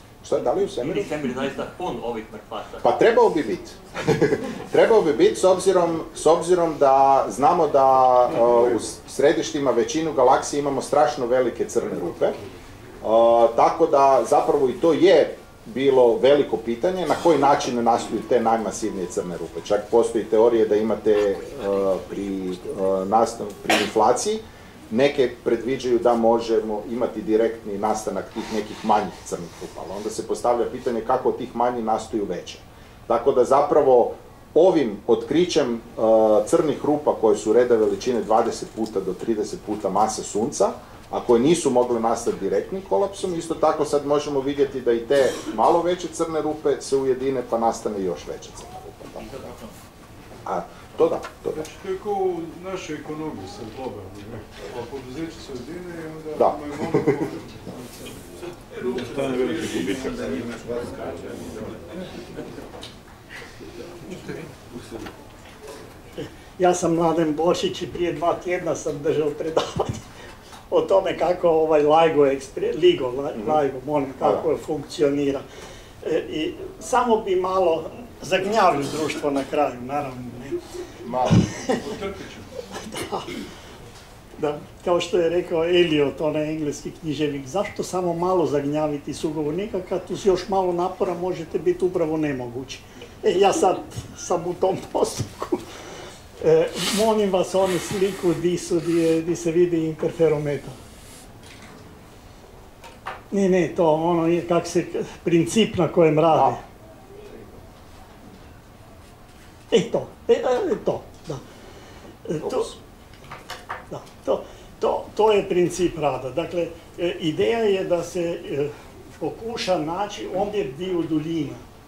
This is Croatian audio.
Šta, da li u svemiru? Ili svemir zaista pun ovih mrtvaca? Pa trebao bi biti. trebao bi biti s obzirom, s obzirom da znamo da uh, u središtima većinu galaksije imamo strašno velike crne rupe. Uh, tako da zapravo i to je bilo veliko pitanje na koji način nastaju te najmasivnije crne rupe. Čak postoji teorije da imate uh, pri, nastav, pri inflaciji neke predviđaju da možemo imati direktni nastanak tih nekih manjih crnih rupa, ali onda se postavlja pitanje kako tih manjih nastaju veće. Tako da zapravo ovim otkrićem uh, crnih rupa koje su reda veličine 20 puta do 30 puta mase sunca, a koje nisu mogle nastati direktnim kolapsom, isto tako sad možemo vidjeti da i te malo veće crne rupe se ujedine pa nastane još veća crna rupa. A to da, to da. Znači, to je kao u našoj ekonomiji sad globalno, ne? A poduzeće se ujedine i onda da. imaju monopol. Stane veliki gubitak. Ja sam Mladen Bošić i prije dva tjedna sam držao predavanje o tome kako ovaj LIGO, LIGO, LIGO, molim, kako funkcionira. E, I samo bi malo zagnjavili društvo na kraju, naravno. Ne? Malo. da. da, kao što je rekao Eliot, onaj engleski književnik, zašto samo malo zagnjaviti sugovornika kad uz još malo napora možete biti upravo nemogući. E, ja sad sam u tom postupku. E, molim vas onu sliku di, su, di, se vidi interferometar. Ne, ne, to ono je kak se, princip na kojem radi. E to, e, e, to, da. E, to, da, to, to, to je princip rada. Dakle, e, ideja je da se e, pokuša naći omjer dviju duljina.